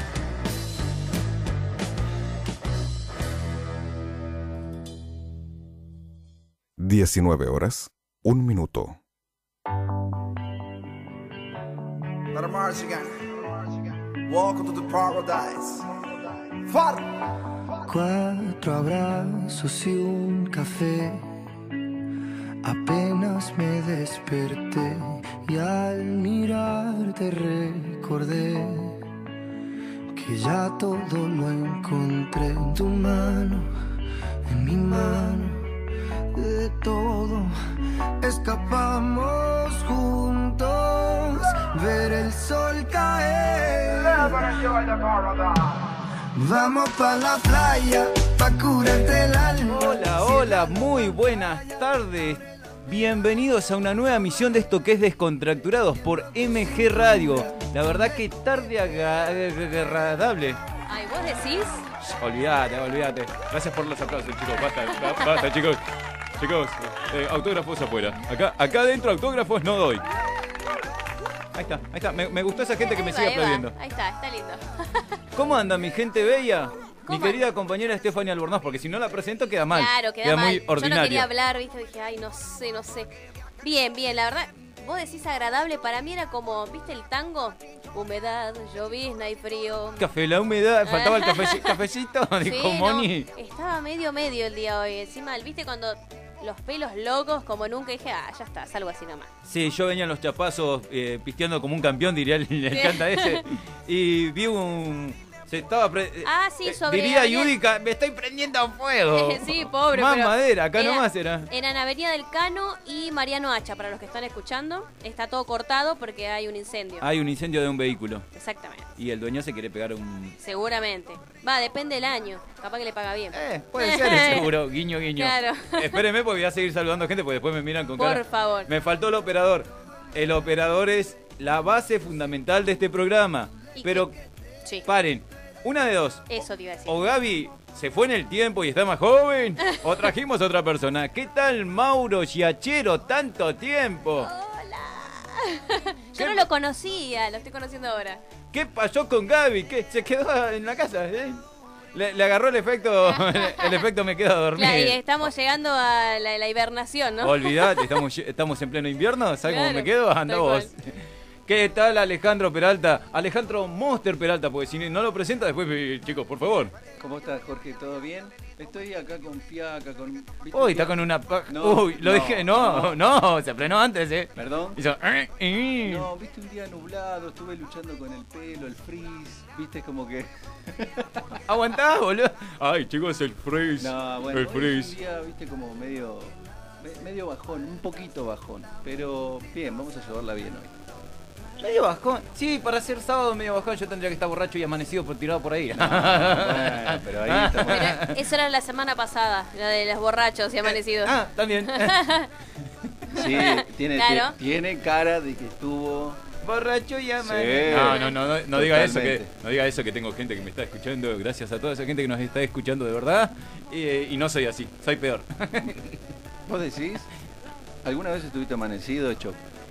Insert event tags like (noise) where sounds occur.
Diecinueve horas, un minuto. Welcome to the paradise. Far. Cuatro abrazos y un café. Apenas me desperté y al mirarte recordé que ya todo lo encontré en tu mano, en mi mano, de todo escapamos juntos, ver el sol caer. Vamos pa' la playa, pa' curarte el alma. Hola, hola, muy buenas tardes. Bienvenidos a una nueva misión de esto que es Descontracturados por MG Radio. La verdad que tarde agradable. Ay, ¿vos decís? Olvídate, olvídate. Gracias por los aplausos, chicos. Basta, ba- basta, chicos. Chicos, eh, autógrafos afuera. Acá, acá adentro autógrafos no doy. Ahí está, ahí está. Me, me gustó esa gente que me sigue aplaudiendo. Ahí está, está lindo. (laughs) ¿Cómo anda mi gente bella? Mi querida compañera Stephanie Albornoz, porque si no la presento queda mal. Claro, queda, mal. muy Yo no ordinario. quería hablar, ¿viste? Dije, ay, no sé, no sé. Bien, bien, la verdad, vos decís agradable, para mí era como, ¿viste el tango? Humedad, llovizna y frío. Café, la humedad, faltaba el cafeci- cafecito, (laughs) (laughs) dijo Sí, no, estaba medio medio el día hoy. Encima, ¿viste cuando los pelos locos como nunca? Dije, ah, ya está, salgo así nomás. Sí, yo venía en los chapazos eh, pisteando como un campeón, diría (laughs) el, el canta ese. Y vi un. Se estaba. pre- eh, Ah, sí, eh, sobre Diría Avenida- Yudica, me estoy prendiendo a fuego. (laughs) sí, pobre. Más madera, acá nomás era. Era en Avenida del Cano y Mariano Hacha, para los que están escuchando. Está todo cortado porque hay un incendio. Hay un incendio de un vehículo. Exactamente. Y el dueño se quiere pegar un. Seguramente. Va, depende del año. Capaz que le paga bien. Eh, puede ser, (laughs) seguro. Guiño, guiño. Claro. (laughs) Espérenme porque voy a seguir saludando gente porque después me miran con Por cara. favor. Me faltó el operador. El operador es la base fundamental de este programa. ¿Y Pero Sí, paren, una de dos. eso te iba a decir. O Gaby se fue en el tiempo y está más joven, (laughs) o trajimos a otra persona. ¿Qué tal Mauro Giachero? Tanto tiempo. Yo no lo conocía, lo estoy conociendo ahora. ¿Qué pasó con Gaby? ¿Qué? ¿Se quedó en la casa? eh? Le, le agarró el efecto, (laughs) el efecto me queda dormido. Claro, y estamos llegando a la, la hibernación, ¿no? Olvidate, (laughs) estamos, estamos en pleno invierno, ¿sabes cómo me quedo? Anda vos. ¿Qué tal Alejandro Peralta? Alejandro Monster Peralta, porque si no lo presenta después, eh, chicos, por favor. ¿Cómo estás, Jorge? ¿Todo bien? Estoy acá con Fiaca, con... ¿viste Uy, está con una... No, Uy, lo no, dije, no, no, se frenó antes, eh. ¿Perdón? Hizo... eh, eh. No, viste un día nublado, estuve luchando con el pelo, el frizz, viste como que... (laughs) Aguantá, boludo. Ay, chicos, el freeze. No, bueno, el freeze. un día, viste, como medio... me- Medio bajón, un poquito bajón, pero bien, vamos a llevarla bien hoy. Medio bajón. Sí, para ser sábado medio bajón yo tendría que estar borracho y amanecido por tirado por ahí. Bueno, pero ahí estamos... (laughs) Pero eso era la semana pasada, la de los borrachos y amanecidos. Ah, también. (laughs) Sí, tiene, Claro. tiene cara de que estuvo... Borracho y Sí. amanecido. No, no, no, no, no diga eso que no diga eso que tengo gente que me está escuchando. Gracias a toda esa gente que nos está escuchando de verdad. Y, y no soy así, soy peor. (laughs) ¿Vos decís? ¿Alguna vez estuviste amanecido, hecho